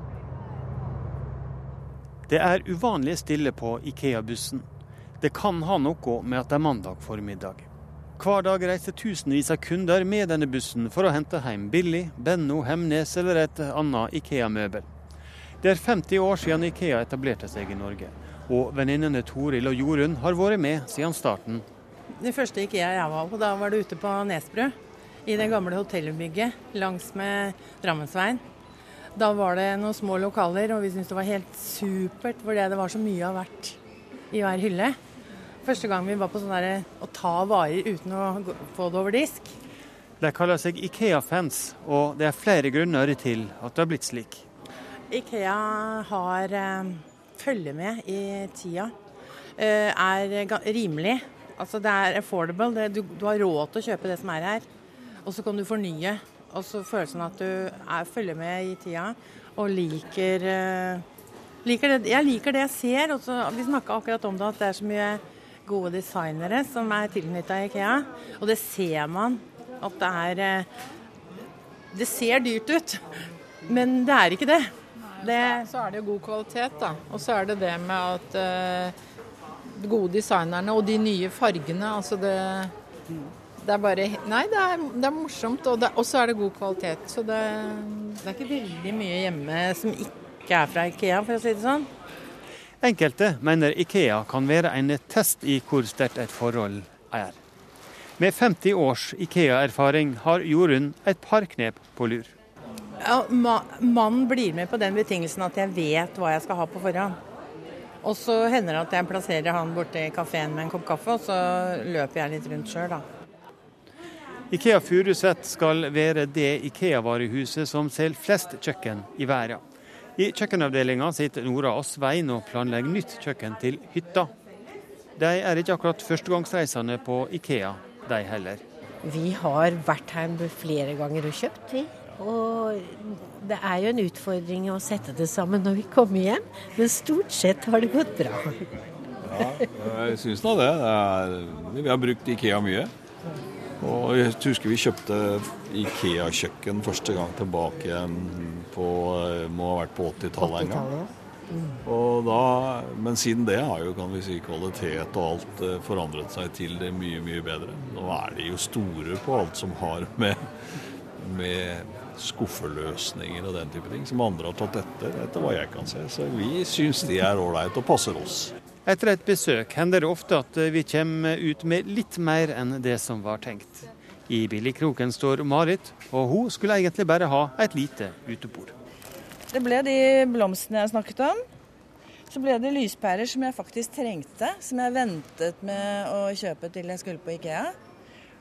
Det er uvanlig stille på Ikea-bussen. Det kan ha noe med at det er mandag formiddag. Hver dag reiser tusenvis av kunder med denne bussen for å hente hjem billig Benno, Hemnes eller et annet Ikea-møbel. Det er 50 år siden Ikea etablerte seg i Norge. Og venninnene Toril og Jorunn har vært med siden starten. Det første Ikea jeg var på, da var det ute på Nesbru. I det gamle hotellbygget langs med Drammensveien. Da var det noen små lokaler, og vi syntes det var helt supert fordi det var så mye av hvert i hver hylle. Første gang vi var på sånn der å ta varer uten å få det over disk. De kaller seg Ikea-fans, og det er flere grunner til at det har blitt slik. Ikea har eh, følger med i tida. Eh, er rimelig. Altså det er affordable. Du, du, har råd til å kjøpe det som er her. Og så kan du fornye. Og så følelsen at du er, følger med i tida og liker, eh, liker det, Jeg liker det jeg ser. Også, vi snakka akkurat om det, at det er så mye gode designere som er tilknytta Ikea. Og det ser man at det er Det ser dyrt ut, men det er ikke det. Det... Så er det jo god kvalitet, da. Og så er det det med at uh, gode designerne og de nye fargene, altså det det er bare Nei, det er, det er morsomt, og så er det god kvalitet. Så det Det er ikke veldig mye hjemme som ikke er fra Ikea, for å si det sånn. Enkelte mener Ikea kan være en test i hvor sterkt et forhold er. Med 50 års Ikea-erfaring har Jorunn et par knep på lur. Ja, Mannen blir med på den betingelsen at jeg vet hva jeg skal ha på forhånd. Og så hender det at jeg plasserer han borte i kafeen med en kopp kaffe, og så løper jeg litt rundt sjøl, da. Ikea Furuset skal være det Ikea-varehuset som selger flest kjøkken i verden. I kjøkkenavdelinga sitter Nora og Svein og planlegger nytt kjøkken til hytta. De er ikke akkurat førstegangsreisende på Ikea, de heller. Vi har vært her flere ganger og kjøpt, vi. Og det er jo en utfordring å sette det sammen når vi kommer hjem, men stort sett har det gått bra. ja, jeg syns nå det. det er, vi har brukt Ikea mye. Og jeg husker vi kjøpte Ikea-kjøkken første gang tilbake på må ha vært på 80-tallet en gang. Og da, men siden det har jo kan vi si, kvalitet og alt eh, forandret seg til det mye, mye bedre. Nå er de jo store på alt som har med, med skuffeløsninger og den type ting, som andre har tatt etter, etter hva jeg kan se. Så vi syns de er ålreit og passer oss. Etter et besøk hender det ofte at vi kommer ut med litt mer enn det som var tenkt. I billigkroken står Marit, og hun skulle egentlig bare ha et lite utebord. Det ble de blomstene jeg snakket om. Så ble det lyspærer som jeg faktisk trengte, som jeg ventet med å kjøpe til jeg skulle på Ikea.